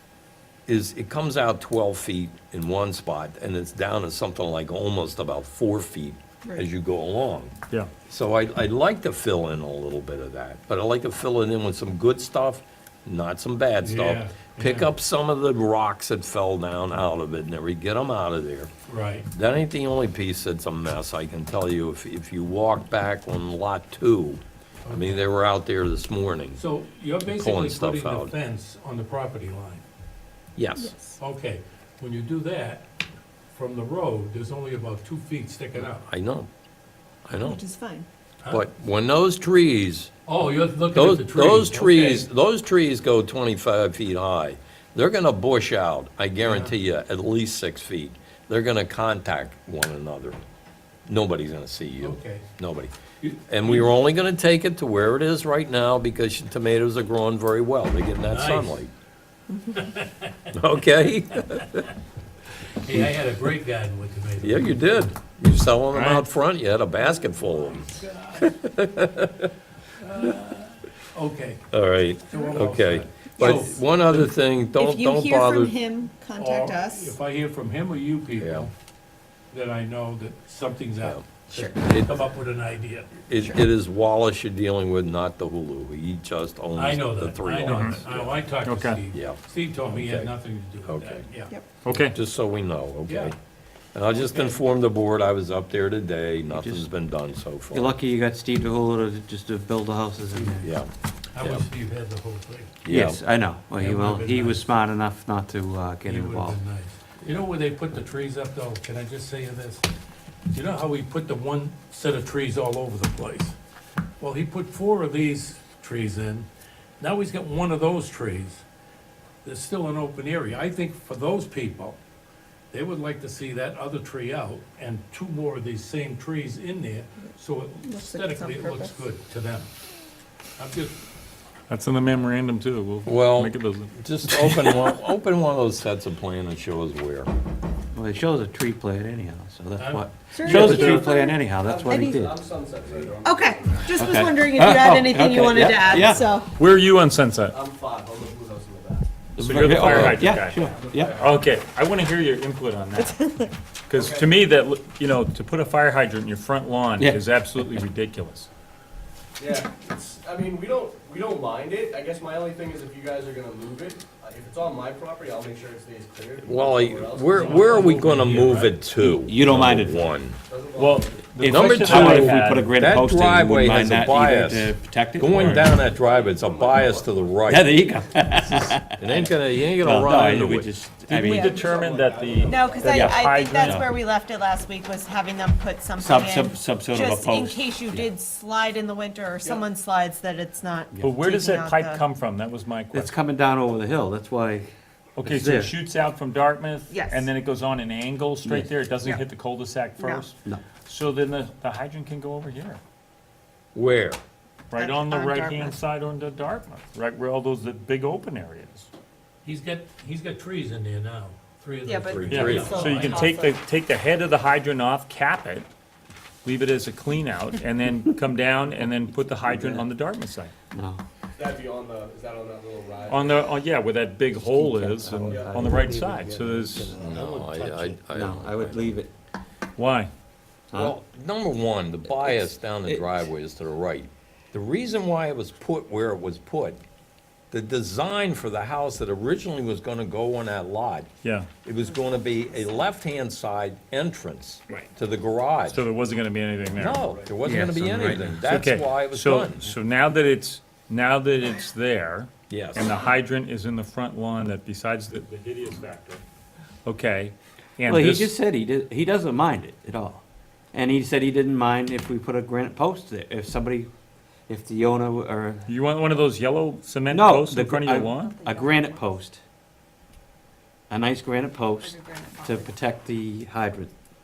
is it comes out 12 feet in one spot, and it's down to something like almost about four feet Right. as you go along. Yeah, So I, I'd like to fill in a little bit of that, but I'd like to fill it in with some good stuff, not some bad Yeah, stuff. Pick yeah. up some of the rocks that fell down out of it and everything, get them out of there. Right, That ain't the only piece that's a mess, I can tell you. If, if you walk back on lot two, I mean, they were out there this morning. so you're Pulling basically stuff putting the out. fence on the property line. Yes, Okay, when you do that, from the road, there's only about two feet sticking out. I know, I know. Which is fine. huh? But when those trees, Oh, you're looking at those, the trees. those okay. trees, those trees go twenty-five feet high, they're gonna bush out, I guarantee you, at least six feet. They're gonna contact one another. Nobody's gonna see you. Okay. Nobody. You- And we were only gonna take it to where it is right now because your tomatoes are growing very well. They're getting that Nice. sunlight. Okay? Hey, I had a great garden with tomatoes. Yeah, you did. You selling them Right. out front. You had a basket full of them. Okay, All right, So we're all okay. set. But So- one other thing, don't, If don't you hear from bother. him, or Oh, contact us. if I hear from him or you Yeah. people, then I know that something's out. Sure. It- Come up with an idea. It, it is Wallace you're dealing with, not the Hulu. He just I owns know the that, three I know lots. that. Oh, I talked to Okay. Steve. Yeah. Steve told me he had Okay. nothing to do with that, Okay. yeah. Yep. okay. Just so we know, okay? Yeah. And I'll just Okay. inform the board, I was up there today, nothing's just- been done so You're far. lucky you got Steve DeHulu to, just to build the houses in there. Yeah, I Yeah. wish Steve had the whole thing. yeah, Yes, I know, well, Yeah, he it will, would've been he was nice. smart enough not to, uh, get It would've involved. been nice. You know where they put the trees up though? Can I just say this? You know how we put the one set of trees all over the place? Well, he put four of these trees in. Now he's got one of those trees. There's still an open area. I think for those people, they would like to see that other tree out and two more of these same trees in there, so it- Looks like it's on aesthetically it looks purpose. good to them. I'm just, That's in the memorandum too. Well- We'll make it visible. just open one, open one of those sets of plan and show us where. Well, it shows a tree plan anyhow, so that's I'm- what, Sure, shows a yeah. tree plan anyhow, that's what he Any- did. Sunset Trader, I'm, Okay, just was Okay. wondering if you had Oh, anything you okay, wanted to yeah, yeah. add, so. Where are you on Sunset? I'm five, I'll look who those in the back. So you're the Oh, fire hydrant Yeah, guy. sure, yeah. Okay, I want to hear your input on that. Because to me, that, lo- you know, to put a fire hydrant in your front lawn Yeah. is absolutely ridiculous. Yeah, it's, I mean, we don't, we don't mind it, I guess my only thing is if you guys are gonna move it, uh, if it's on my property, I'll make sure it stays clear. Wally, where, where are we gonna move it to? You don't mind Number it. One. Well, the Number question How I about two, if we had- put a grid that post in, you driveway has wouldn't mind a that either bias. to protect it? Going or- down that drive, it's a bias to the right. Yeah, there you go. It ain't gonna, you ain't gonna Well, no, run into we it. just, I Did we mean, determine that the, No, because I, Yeah. I think that's Hydrant. where we left it last week, was having them put something Some- in. some- some sort of a Just in post. case you did slide in the winter, or someone slides, that it's not. but where does taking that out the- pipe come from? That was my it's question. coming down over the hill, that's why, Okay, it's so there. it shoots out from Dartmouth? Yes. And then it goes on an angle straight Yes. there? It doesn't Yeah. hit the cul-de-sac No. first? no. So then the, the hydrant can go over here, Where? right That's on the on right-hand Dartmouth. side on the Dartmouth, right where all those, that big open areas. he's got, he's got trees in there now, three of Yeah, them. but. trees. Yeah, Yeah, so so you can take the, take the head of the hydrant off, cap it, leave it as a clean out, and then come down and then put the hydrant on the Dartmouth side. No. That'd be on the, is that on that little ride? On the, oh, yeah, where that big hole is, and Yeah. on the right side, so there's, No, I, I, I. No, I would leave it. why? Well, number one, the bias down the driveway is to the right. The reason why it was put where it was put, the design for the house that originally was gonna go on that lot, Yeah, it was gonna be a left-hand side entrance Right. to the garage. so there wasn't gonna be anything there. No, there wasn't Yeah, gonna be so right. anything. That's Okay, why it was so- done. So now that it's, now that it's there. Yes. And the hydrant is in the front lawn, that besides the the hideous factor, okay, and Well, he this. just said he did, he doesn't mind it at all. And he said he didn't mind if we put a granite post there, if somebody, if the owner w- or, You want one of those yellow cement no. posts in the front of gr- your a- lawn? A granite post. A nice granite post to protect the hydrant.